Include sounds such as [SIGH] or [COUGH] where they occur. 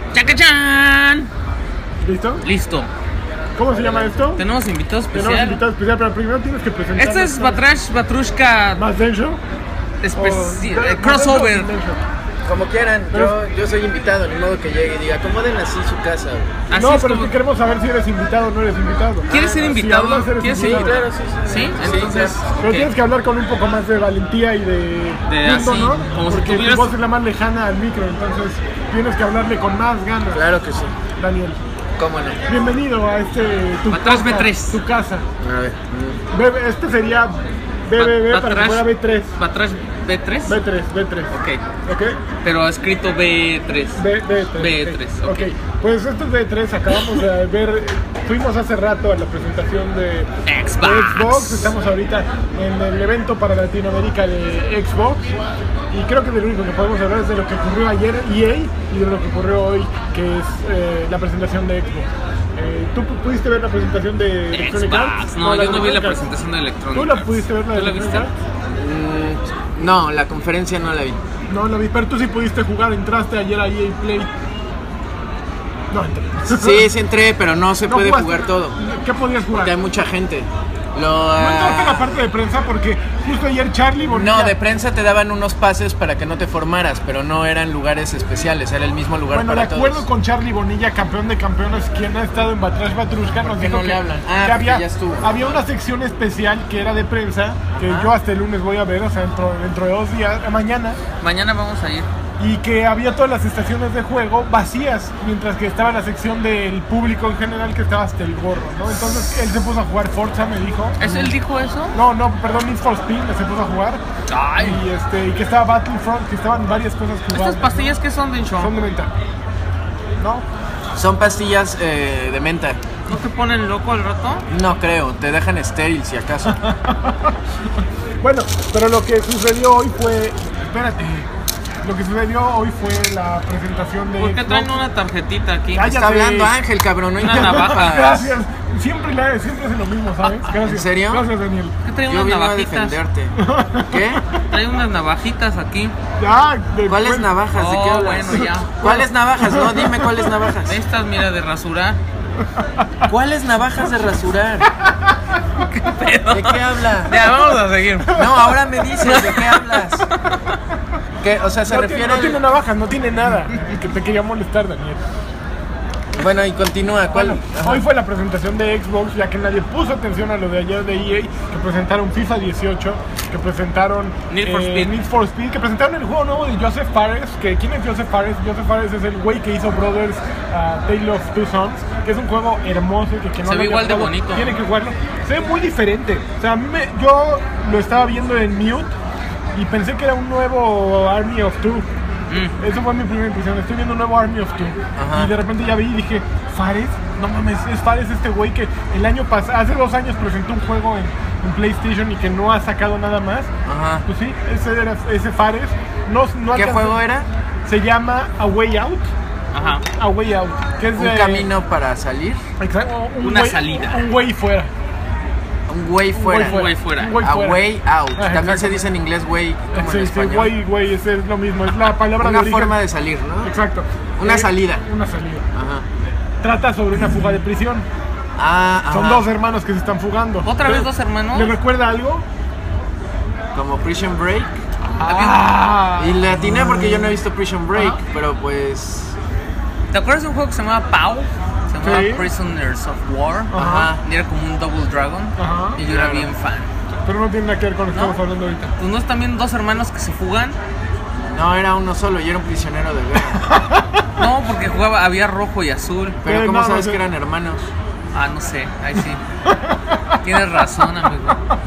¡Chacachán! ¿Listo? Listo. ¿Cómo se llama esto? Tenemos invitado Tenemos especial. invitado especial, pero primero tienes que presentar. Este es Batrash Batrushka Más denso. especi- eh, crossover. Como quieran, yo, yo soy invitado, ni modo que llegue y diga, acomoden así su casa. güey". Así no, es pero como- es que queremos saber si eres invitado o no eres invitado. ¿Quieres ser Si invitado? hablas, eres ¿Quieres ser invitado. Sí, claro, sí, sí. ¿Sí? Entonces, claro. Pero ok. tienes que hablar con un poco más de valentía y de, De punto, así, ¿no? como si Porque tuvieras- tu voz es la más lejana al micro, entonces tienes que hablarle con más ganas, Claro que sí. Daniel. ¿Cómo no? Bienvenido a este tu Batrash casa, B3. tu casa. A ver. mm. Bebe- este sería BBB Bat- para que Batrash- fuera B3. Batrash B3. B3, B3. Ok. ¿Ok? Pero escrito B3. B, B3. B3, ok. ok. Pues estos B3 acabamos de [LAUGHS] ver, fuimos hace rato a la presentación de Xbox. de Xbox. Estamos ahorita en el evento para Latinoamérica de Xbox. Y creo que de lo único que podemos hablar es de lo que ocurrió ayer EA y de lo que ocurrió hoy, que es eh, la presentación de Xbox. Eh, ¿Tú pu- pudiste ver la presentación de Electronic Arts? Xbox. No, yo no vi la Electronic Arts. presentación de Electronic ¿Tú la Arts. pudiste ver la de ¿Tú la Electronic viste? Arts? Mm, No, la conferencia no la [LAUGHS] vi. No, la vi, pero tú sí pudiste jugar, entraste ayer a EA Play. No, entré. [LAUGHS] Sí, sí entré, pero no se No puede jugaste- jugar todo. ¿Qué podías jugar? Porque hay mucha gente. Lo, No ah, entraste a la parte de prensa porque justo ayer Charlie Bonilla- No, de prensa te daban unos pases para que no te formaras, pero no eran lugares especiales, era el mismo lugar Bueno, de para acuerdo todos. con Charlie Bonilla, campeón de campeones, quien ha estado en Batrash Batrushka, nos qué dijo no que, le hablan? que Ah, porque había, ya estuvo. Ah. había una sección especial que era de prensa, que yo hasta el lunes voy a ver, o sea, dentro, dentro de dos días, eh, mañana, Mañana vamos a ir. y que había todas las estaciones de juego vacías, mientras que estaba la sección del público en general que estaba hasta el gorro, ¿no? Entonces él se puso a jugar Forza, me dijo. ¿Es él dijo eso? No, no, perdón, Need for Speed, se puso a jugar. Y, este, y que estaba Battlefront, que estaban varias cosas Estas jugadas. pastillas que son de show. Son de venta. ¿No? Son pastillas eh, de menta. ¿No te ponen loco al rato? No creo, te dejan estéril [LAUGHS] si acaso. Ah, Bueno, pero lo que sucedió hoy fue. Espérate. Lo que sucedió hoy fue la presentación de. ¿Por qué Xbox. traen una tarjetita aquí? Cállate. Está hablando Ángel, cabrón, no Una interrumpas. navaja. Gracias. Siempre, la, siempre hace lo mismo, ¿sabes? Gracias. Ah, ¿En serio? Gracias, Daniel. ¿Por qué traen Yo unas vine a [LAUGHS] navajitas? defenderte. ¿Qué? Traen unas navajitas aquí. Ah, de- ¿Cuáles navajas? ¿De qué Oh, hablas? bueno, ya. ¿Cuáles navajas? No, dime cuáles [LAUGHS] navajas. Estas, mira, de rasurar. ¿Cuáles navajas de rasurar? ¿De qué hablas? Ya, vamos a seguir. No, ahora me dices, ¿de qué hablas? ¿Qué? O sea, se No, refiere tiene, no al- tiene navajas, no tiene nada. que te quería molestar, Daniel. Bueno, y Ah, continúa, ¿cuál? Bueno, Ajá. hoy fue la presentación de Xbox, ya que nadie puso atención a lo de ayer de EA, que presentaron FIFA 18, que presentaron eh, Need for Speed. Need for Speed, que presentaron el juego nuevo de Joseph Fares, que ¿quién es Joseph Fares? Joseph Fares es el güey que hizo Brothers uh, Tale of Two Sons, que es un juego hermoso y que quien no Se lo ve haya igual de jugado bonito. Tiene que jugarlo. Se ve muy diferente. O sea, a mí me- yo lo estaba viendo en mute y pensé que era un nuevo Army of Two. Mm. Eso fue mi primera impresión. Estoy viendo un nuevo Army of Two. Ajá. Y de repente ya vi y dije, Fares, no mames, es Fares este güey que el año pasado, hace dos años presentó un juego en, en PlayStation y que no ha sacado nada más. Ajá. Pues sí, ese era ese Fares. No, no ¿Qué alcancé- juego era? Se llama A Way Out. Ajá. A Way Out. Que es Un de- camino para salir, Exacto, un Una güey- salida. Un güey fuera. un güey Un fuera. güey fuera. Un güey A fuera. way out. Ah, También se exacto. dice en inglés way como en Sí, sí, español. güey, güey, ese es lo mismo. Es la palabra Una de origen. forma de salir, ¿no? Exacto. Eh, Una salida. Una salida. Ajá. Trata sobre una fuga de prisión. Ah, ajá. Son dos hermanos que se están fugando. ¿Otra vez dos hermanos? ¿Le recuerda algo? Como Prison Break. Ah. Y la atiné porque yo no he visto Prison Break, pero pues. ¿Te acuerdas de un juego que se llamaba PAU? Se llamaba Sí. Prisoners of War. Ajá. Y era como un Double Dragon. Ajá. Y yo era Claro. bien fan. Ah, Pero no tiene nada que ver con lo que ¿No? estamos hablando ahorita. Pues no es también dos hermanos que se fugan. No, era uno solo, yo era un prisionero [LAUGHS] de guerra. No, porque jugaba, había rojo y azul. Pero Eh, ¿cómo no, no sabes sé. que eran hermanos? Ah, no sé, ahí sí. Tienes razón, amigo.